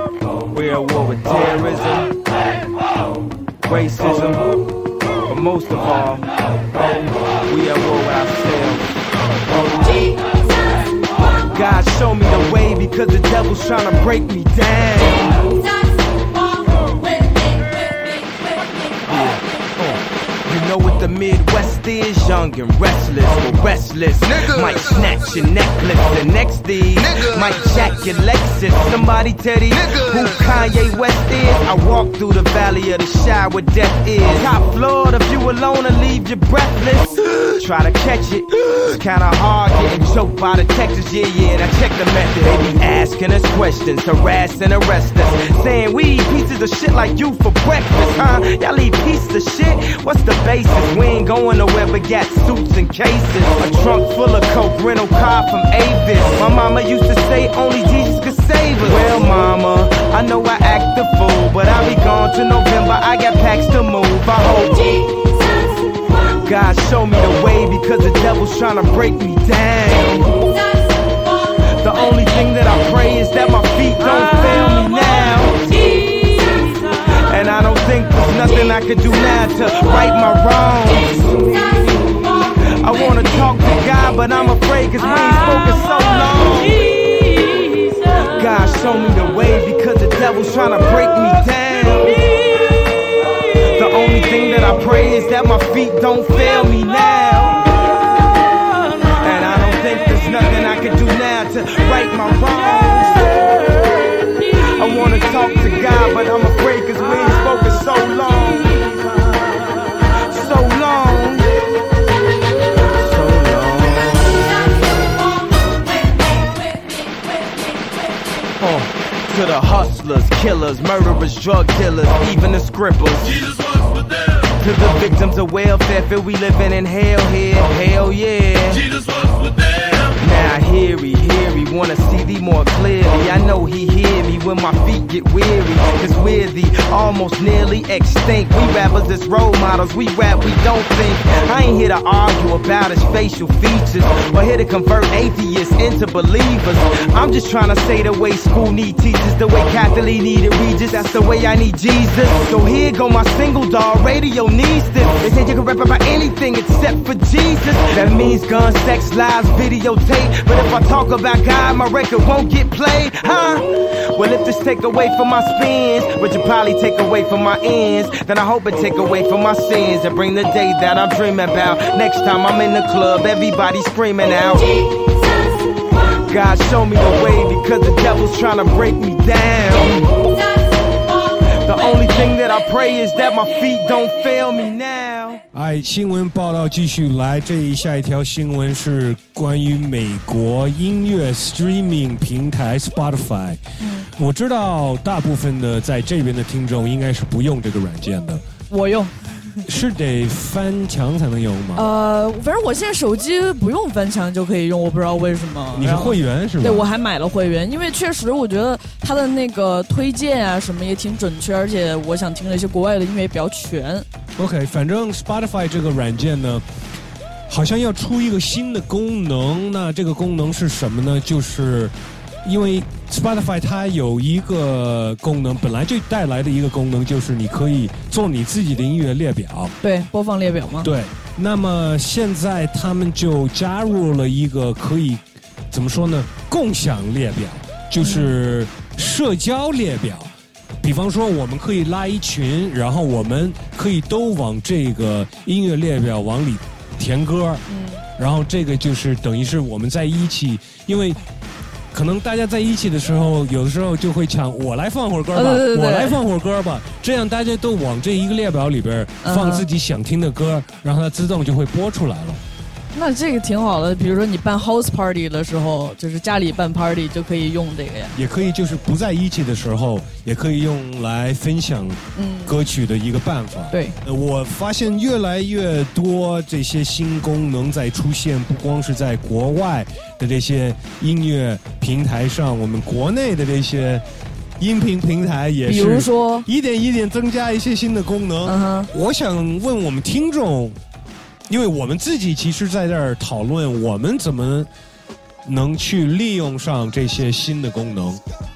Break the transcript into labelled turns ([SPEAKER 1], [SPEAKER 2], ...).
[SPEAKER 1] We at war with terrorism, racism, but most of all, we at war with ourselves. God show me the way because the devil's trying to break me down. Yeah, uh, uh, You know what the Midwest is? Young and restless, but restless. Might snatch your necklace. The next thing might jack your Lexus. Somebody tell these who Kanye West is. I walk through the valley of the shadow where death is. Top floor, the view alone and leave you breathless. Try to catch it. It's kinda hard getting choked by the Texas. Yeah, yeah, now check the method. They be asking us questions, harass and arrest us. Saying we eat pieces of shit like you for breakfast, huh? Y'all eat pieces of shit? What's the basis? We ain't going nowhere but got suits and cases. A trunk full of coke, rental car from Avis. My mama used to say only Jesus could save us. Well, mama, I know I act the fool, but I'll be gone to November. I got packs to move. I hope. Jesus. God show me the way because the devil's trying to break me down. The only thing that I pray is that my feet don't fail me now. Nothing I can do now to right my wrongs. I wanna talk to God, but I'm afraid cause we ain't spoken so long. God show me the way because the devil's trying to break me down. The only thing that I pray is that my feet don't fail me now. And I don't think there's nothing I can do now to right my wrongs. I wanna talk to God, but I'm afraid cause we ain't spoken so long. The hustlers, killers, murderers, drug dealers, even the scribbles. Jesus works for them. To the victims of welfare, feel we living in hell here. Hell yeah. Now when my feet get weary. Cause we're the almost nearly extinct. We rappers as role models, we rap, we don't think. I ain't here to argue about his facial features or here to convert atheists into believers. I'm just trying to say the way school need teachers, the way Catholic needed Regis, that's the way I need Jesus. So here go my single dog, radio needs this. They say you can rap about anything except for Jesus. That means guns, sex, lies, videotape. But if I talk about God, my record won't get played, huh? Well, if this take away from my spins, which will probably take away from my ends, then I hope it take away from my sins and bring the day that I'm dreaming about. Next time I'm in the club, everybody screaming out. God show me the way because the devil's trying to break me down. The only thing that I pray is that my feet don't fail me now.
[SPEAKER 2] 哎，新闻报道继续来，这一下一条新闻是关于美国音乐 streaming 平台 Spotify。我知道大部分的在这边的听众应该是不用这个软件的。
[SPEAKER 3] 我用，
[SPEAKER 2] 是得翻墙才能用吗？
[SPEAKER 3] 呃，反正我现在手机不用翻墙就可以用，我不知道为什么。
[SPEAKER 2] 你是会员是吗？
[SPEAKER 3] 对，我还买了会员，因为确实我觉得它的那个推荐啊什么也挺准确，而且我想听的一些国外的音乐也比较全。
[SPEAKER 2] OK，反正 Spotify 这个软件呢，好像要出一个新的功能。那这个功能是什么呢？就是因为 Spotify 它有一个功能，本来就带来的一个功能，就是你可以做你自己的音乐列表。
[SPEAKER 3] 对，播放列表吗。
[SPEAKER 2] 对，那么现在他们就加入了一个可以怎么说呢？共享列表，就是社交列表。比方说，我们可以拉一群，然后我们可以都往这个音乐列表往里填歌，
[SPEAKER 3] 嗯，
[SPEAKER 2] 然后这个就是等于是我们在一起，因为。可能大家在一起的时候，有的时候就会抢我来放会儿歌吧，
[SPEAKER 3] 呃对对对
[SPEAKER 2] 我来放会儿歌吧，这样大家都往这一个列表里边放
[SPEAKER 3] 嗯
[SPEAKER 2] 自己想听的歌，然后它自动就会播出来了。
[SPEAKER 3] 那这个挺好的。比如说你办 house party 的时候，就是家里办 party 就可以用这个呀。
[SPEAKER 2] 也可以就是不在一起的时候，也可以用来分享
[SPEAKER 3] 嗯，
[SPEAKER 2] 歌曲的一个办法。
[SPEAKER 3] 对，
[SPEAKER 2] 呃我发现越来越多这些新功能在出现，不光是在国外的这些音乐平台上，我们国内的这些音频平台也
[SPEAKER 3] 比如
[SPEAKER 2] 是
[SPEAKER 3] 说，
[SPEAKER 2] 一点一点增加一些新的功能。我想问我们听众，因为我们自己其实在这儿讨论，我们怎么能去利用上这些新的功能，